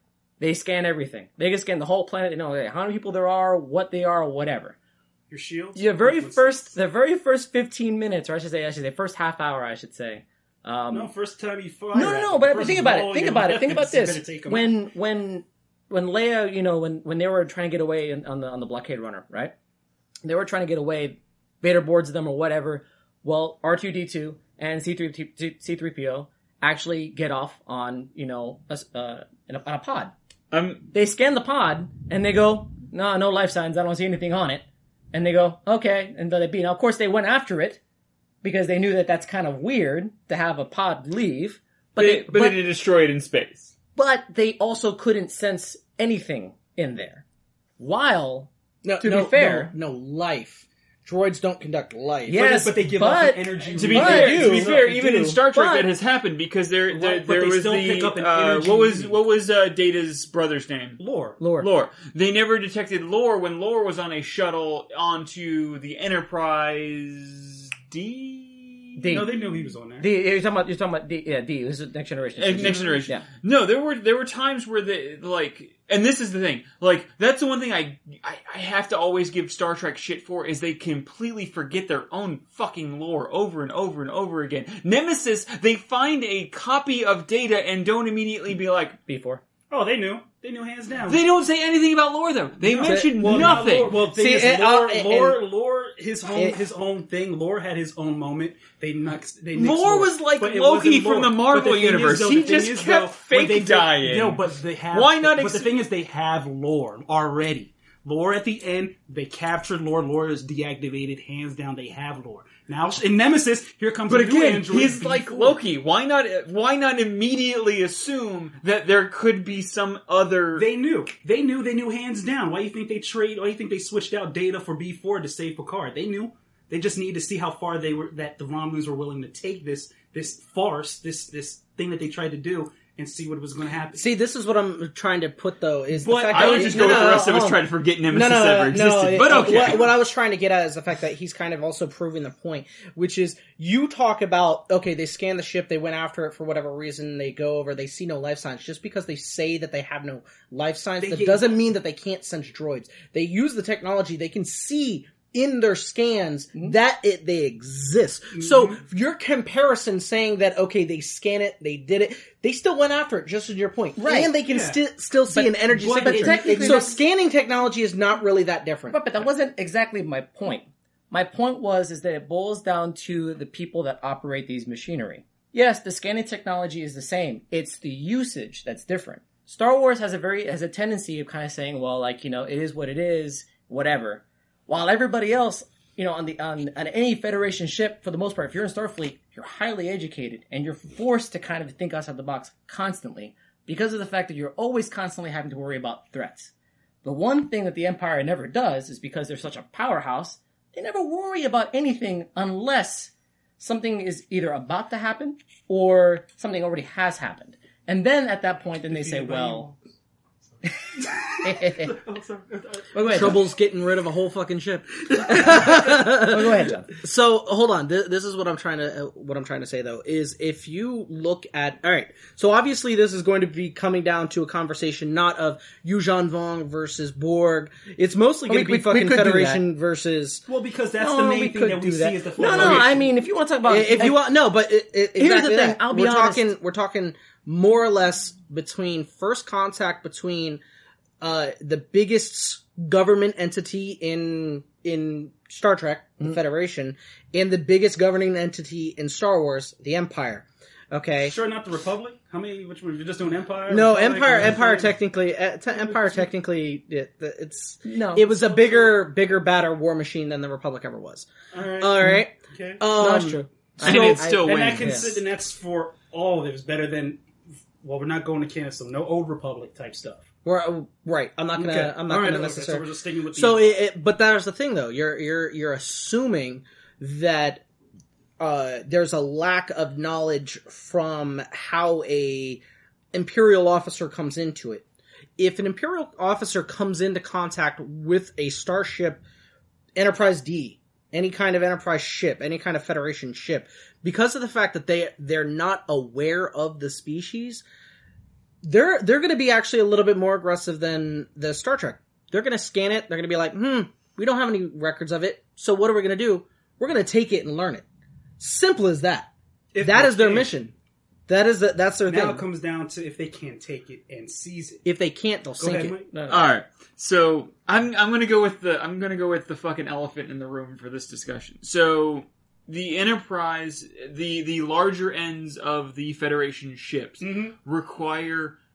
they scan everything. They can scan the whole planet. They know like, how many people there are, what they are, whatever. Your shields. Your very Frequency. first, the very first fifteen minutes, or I should say, I should say, first half hour, I should say. Um, No, no, first time you fire. no, at no, them, But first think about ball it. Think you about it. let Think them, about you better this. take 'em out. When when when Leia, you know, when when they were trying to get away in- on the on the blockade runner, right? They were trying to get away. Vader boards them or whatever. Well, R two D two and C three C three PO actually get off on you know a s uh, in a, on a pod I'm they scan the pod and they go, no, no life signs. I don't see anything on it. And they go, okay. And let it be. Now, of course, they went after it because they knew that that's kind of weird to have a pod leave. But they, they, but, but, they destroy it in space. but they also couldn't sense anything in there. While No, To be no, fair- no, no life. Droids don't conduct life. yes, but they give but, off an energy. To be But fair, you- to be fair, even in do. Star Trek But- that has happened because there there, Right, but there they was still the pick up an uh, energy what was medium. what was uh, Data's brother's name? lore. Lore. Lore. They never detected Lore when Lore was on a shuttle onto the Enterprise D. uh, D. No, they knew he was on there. D, you're talking about you're talking about D. Yeah, D. This is next generation. Uh, Next generation. Yeah. No, there were there were times where the like, and this is the thing. Like that's the one thing I, I I have to always give Star Trek shit for is they completely forget their own fucking lore over and over and over again. Nemesis, they find a copy of Data and don't immediately be like, Before Oh, they knew. They knew hands down. They don't say anything about lore though. They mention well, not nothing. Lore. Well, the thing See, is, and, uh, lore, and- lore, lore, his own, and- his own thing. Lore had his own moment. They nixed, they nixed Lore lore was like But it Loki wasn't from lore. the Marvel But thing is, universe. though, He the thing just is, kept though, fake when they- dying. No, but they have. Why not But the ex- thing is, they have lore already. Lore at the end, they captured lore. Lore is deactivated, hands down. They have lore now. In Nemesis, here comes. But a new again, android, he's like B4. Loki. Why not? Why not immediately assume that there could be some other? They knew. They knew. They knew hands down. Why you think they trade? Why you think they switched out Data for B four to save Picard? They knew. They just need to see how far they were that the Romulans were willing to take this this farce, this this thing that they tried to do, and see what was going to happen. See, this is what I'm trying to put though is the But fact I that would it- Oh, just no, go with no, the no, rest of us hold trying on. to forget Nemesis no, no, ever no, existed. it- but uh, okay. What, what I was trying to get at is the fact that he's kind of also proving the point, which is you talk about okay, they scan the ship, they went after it for whatever reason, they go over, they see no life signs. Just because they say that they have no life signs, They that get- doesn't mean that they can't sense droids. They use the technology; they can see in their scans that it they exist. So your comparison saying that okay, they scan it, they did it, they still went after it. Just as your point, Right. and they can Yeah. sti- still see an energy but signature. technically so that's- scanning technology is not really that different. But, but that wasn't exactly my point. My point was is that it boils down to the people that operate these machinery. Yes, the scanning technology is the same. It's the usage that's different. Star Wars has a very has a tendency of kind of saying, well, like you know, it is what it is, whatever. While everybody else, you know, on the on, on any Federation ship, for the most part, if you're in Starfleet, you're highly educated and you're forced to kind of think outside the box constantly because of the fact that you're always constantly having to worry about threats. The one thing that the Empire never does is because they're such a powerhouse, they never worry about anything unless something is either about to happen or something already has happened. And then at that point, then they say, well. wait, wait, Trouble's getting rid of a whole fucking ship. Oh, go ahead, John. So hold on. This, this is what I'm trying to uh, what I'm trying to say though is if you look at all right. So obviously this is going to be coming down to a conversation not of Yuuzhan Vong versus Borg. It's mostly going we- to we- be we fucking could do that. Federation versus. well, because that's No, the we main thing could that we do see that. is the No, no, I mean, if you want to talk about. If you want no, but it, it, Here's the exactly thing, that. I'll be we're honest. talking we're talking more or less between first contact between uh, the biggest government entity in in Star Trek, Mm-hmm. the Federation, and the biggest governing entity in Star Wars, the Empire. Okay. sure not the Republic. How many? Which one? You're just doing Empire. Oh No, Republic, Empire. or- Empire technically, uh, te- Empire technically, it, it's No. It was a bigger, bigger, badder war machine than the Republic ever was. All right. All right, okay. um, that's Mm-hmm. true. and so- it still and wins. that can sit, and that's for all of it. It's better than. Well, we're not going to Canada, so no old Republic type stuff. We're, uh, right. I'm not gonna. Okay. I'm not All right, gonna okay, So necessarily. we're just sticking with the So, it, it, but that is the thing, though. You're you're you're assuming that uh, there's a lack of knowledge from how a imperial officer comes into it. If an imperial officer comes into contact with a starship, Enterprise D, any kind of Enterprise ship, any kind of Federation ship, because of the fact that they they're not aware of the species, they're they're going to be actually a little bit more aggressive than the Star Trek. They're going to scan it. They're going to be like, hmm, we don't have any records of it. So what are we going to do? We're going to take it and learn it. Simple as that. If that they is their can. mission. That is the, that's their Now thing. it comes down to if they can't take it and seize it. if they can't, they'll Go sink ahead, it. Mike. All right. So I'm I'm gonna go with the I'm gonna go with the fucking elephant in the room for this discussion. So the Enterprise, the the larger ends of the Federation ships Mm-hmm. require